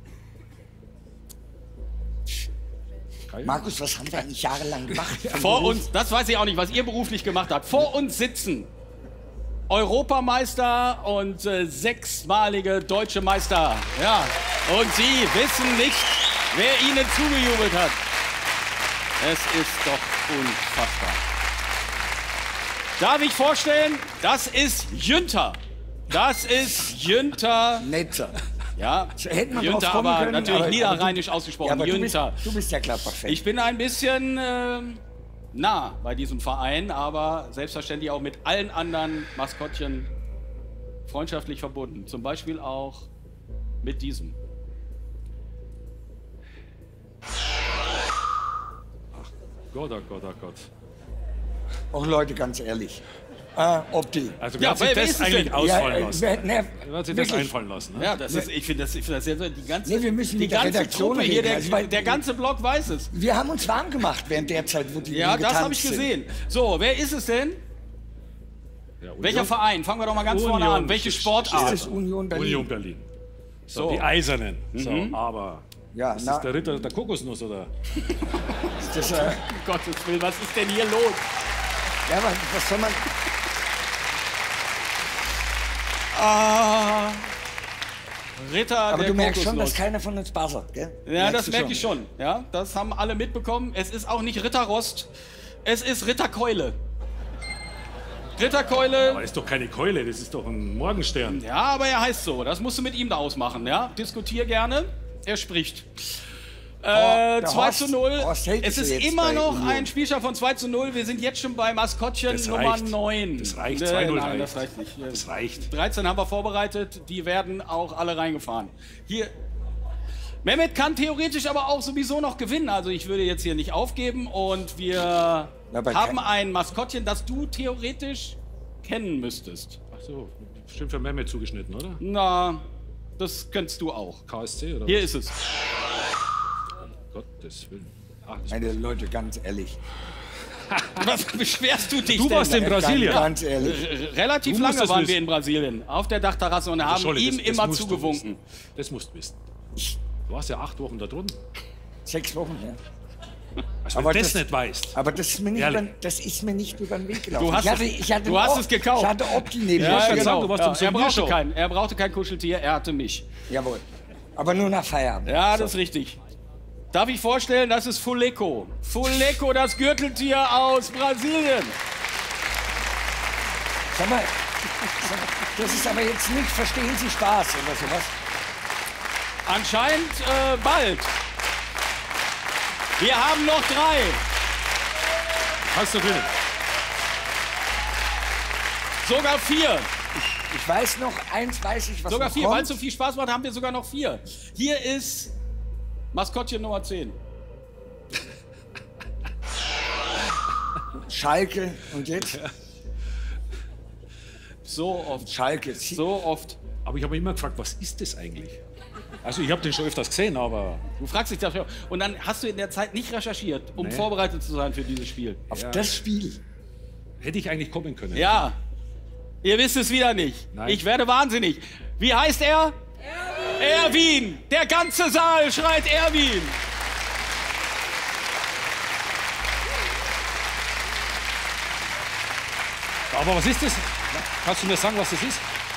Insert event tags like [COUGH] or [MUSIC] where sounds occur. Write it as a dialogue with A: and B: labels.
A: Geil.
B: Markus, was haben wir eigentlich jahrelang gemacht?
C: Vor
B: Beruf?
C: uns, das weiß ich auch nicht, was ihr beruflich gemacht habt. Vor uns sitzen Europameister und äh, sechsmalige deutsche Meister. Ja, und sie wissen nicht, wer ihnen zugejubelt hat. Es ist doch unfassbar. Darf ich vorstellen, das ist Jünter. Das ist Jünter.
B: Netter.
C: Ja,
B: Hätten wir drauf
C: Jünter, aber
B: können,
C: natürlich
B: aber-
C: niederrheinisch
B: aber du-
C: ausgesprochen.
B: Ja, aber du bist,
C: Jünter.
B: du bist ja Gladbach-Fan.
C: Ich bin ein bisschen äh, nah bei diesem Verein, aber selbstverständlich auch mit allen anderen Maskottchen freundschaftlich verbunden. Zum Beispiel auch mit diesem.
A: Gott, oh Gott, oh Gott.
B: Och Leute, ganz ehrlich. Äh, Opti.
A: Also
C: Ja,
A: wer hat sich das
C: ist es
A: eigentlich
C: denn?
A: ausfallen
B: äh,
A: lassen?
B: ne,
A: Wer hat sich das einfallen lassen? Ne?
C: Ja, das ist, ich finde das, ich find das jetzt die ganze,
B: Nee, wir müssen
C: die ganze
B: Redaktion
C: Truppe hier, der,
B: also,
C: der ganze Block weiß es.
B: Wir haben uns warm gemacht während der Zeit, wo die
C: Ja, das habe ich
B: getanzt sind.
C: gesehen. So, wer ist es denn?
A: Ja,
C: Welcher Verein? Fangen wir doch mal ganz vorne
A: Union.
C: an. Welche
B: Ist
C: Sportart?
B: das Union Berlin?
A: Union Berlin. So,
C: So.
A: die Eisernen. So, aber.
B: Ja,
A: ist
B: na,
A: das der Ritter der Kokosnuss oder? [LAUGHS]
B: ist das, äh,
C: Um Gottes Willen, was ist denn hier los?
B: ja, was, was soll man...
C: Ah, Ritter
B: Aber
C: der
B: du merkst schon,
C: Kokosnuss.
B: dass keiner von uns buzzert, gell?
C: Ja,
B: Merkst
C: das merke ich schon. Ja, das haben alle mitbekommen. Es ist auch nicht Ritterrost, es ist Ritterkeule. Ritterkeule,
A: Aber ist doch keine Keule, das ist doch ein Morgenstern.
C: ja, aber er heißt so. Das musst du mit ihm da ausmachen, ja? Diskutier gerne. Er spricht. Äh,
B: der
C: 2
B: Horst-
C: zu 0.
B: Horst
C: Es ist immer noch
B: Union.
C: ein Spielstand von 2 zu 0. Wir sind jetzt schon bei Maskottchen
A: Das
C: Nummer
A: reicht.
C: 9.
A: Das reicht.
C: Nee,
A: 2-0
C: Nein, das
A: reicht.
C: reicht nicht.
A: Das reicht.
C: 13 haben wir vorbereitet, die werden auch alle reingefahren. Hier. Mehmet kann theoretisch aber auch sowieso noch gewinnen. Also ich würde jetzt hier nicht aufgeben und wir
B: Aber
C: haben ein Maskottchen, das du theoretisch kennen müsstest.
A: Ach so, bestimmt für Mehmet zugeschnitten, oder?
C: Na, das könntest du auch.
A: KSC oder
C: Hier
A: was?
C: ist es.
A: Gottes Willen. Ach,
B: Meine Leute, ganz ehrlich. [LAUGHS]
C: Was beschwerst du dich
A: Du
C: denn?
A: warst in Brasilien.
B: Ganz, ehrlich.
C: R- Relativ
A: Du musst
C: lange waren
A: wissen.
C: wir in Brasilien, auf der Dachterrasse und haben
A: Scholli,
C: ihm
A: das- das
C: immer zugewunken.
A: Das musst du wissen. Du warst ja acht Wochen da drunten.
B: Sechs Wochen, ja.
A: Also
B: Aber
A: du das,
B: das-
A: nicht weißt.
B: Aber das ist mir nicht, über, das ist mir nicht über den Weg gelaufen.
C: Du hast
B: ich hatte,
C: es-
B: ich hatte
C: du hast es gekauft.
B: Ich hatte Opti neben
C: Ja,
B: mir.
A: du warst
C: ja,
A: zum
C: er, brauchte
A: Souvenirshop.
C: kein, er brauchte kein Kuscheltier, er hatte mich.
B: Jawohl. Aber nur nach Feierabend.
C: Ja, das ist richtig. Darf ich vorstellen, das ist Fuleco. Fuleco, das Gürteltier aus Brasilien.
B: Sag mal, sag mal, das ist aber jetzt nicht, verstehen Sie Spaß oder sowas.
C: Anscheinend äh, bald. Wir haben noch drei.
A: Hast du gewinnen.
C: Sogar vier.
B: Ich weiß noch, eins weiß ich, was
C: Sogar
B: noch
C: vier. Weil es so viel Spaß macht, haben wir sogar noch vier. Hier ist Maskottchen Nummer 10.
B: Schalke und jetzt
C: So oft.
B: Schalke.
C: So oft.
A: Aber ich habe mich immer gefragt, was ist das eigentlich? Also ich habe den schon öfters gesehen, aber
C: Du fragst dich dafür. Und dann hast du in der Zeit nicht recherchiert, um
A: Nee.
C: vorbereitet zu sein für dieses Spiel.
B: Auf
A: Ja.
B: das Spiel.
A: hätte ich eigentlich kommen können.
C: Ja. Ihr wisst es wieder nicht.
A: Nein.
C: Ich werde wahnsinnig. Wie heißt er? Erwin. Erwin. Der ganze Saal schreit Erwin.
A: Aber was ist das? Kannst du mir sagen, was das ist?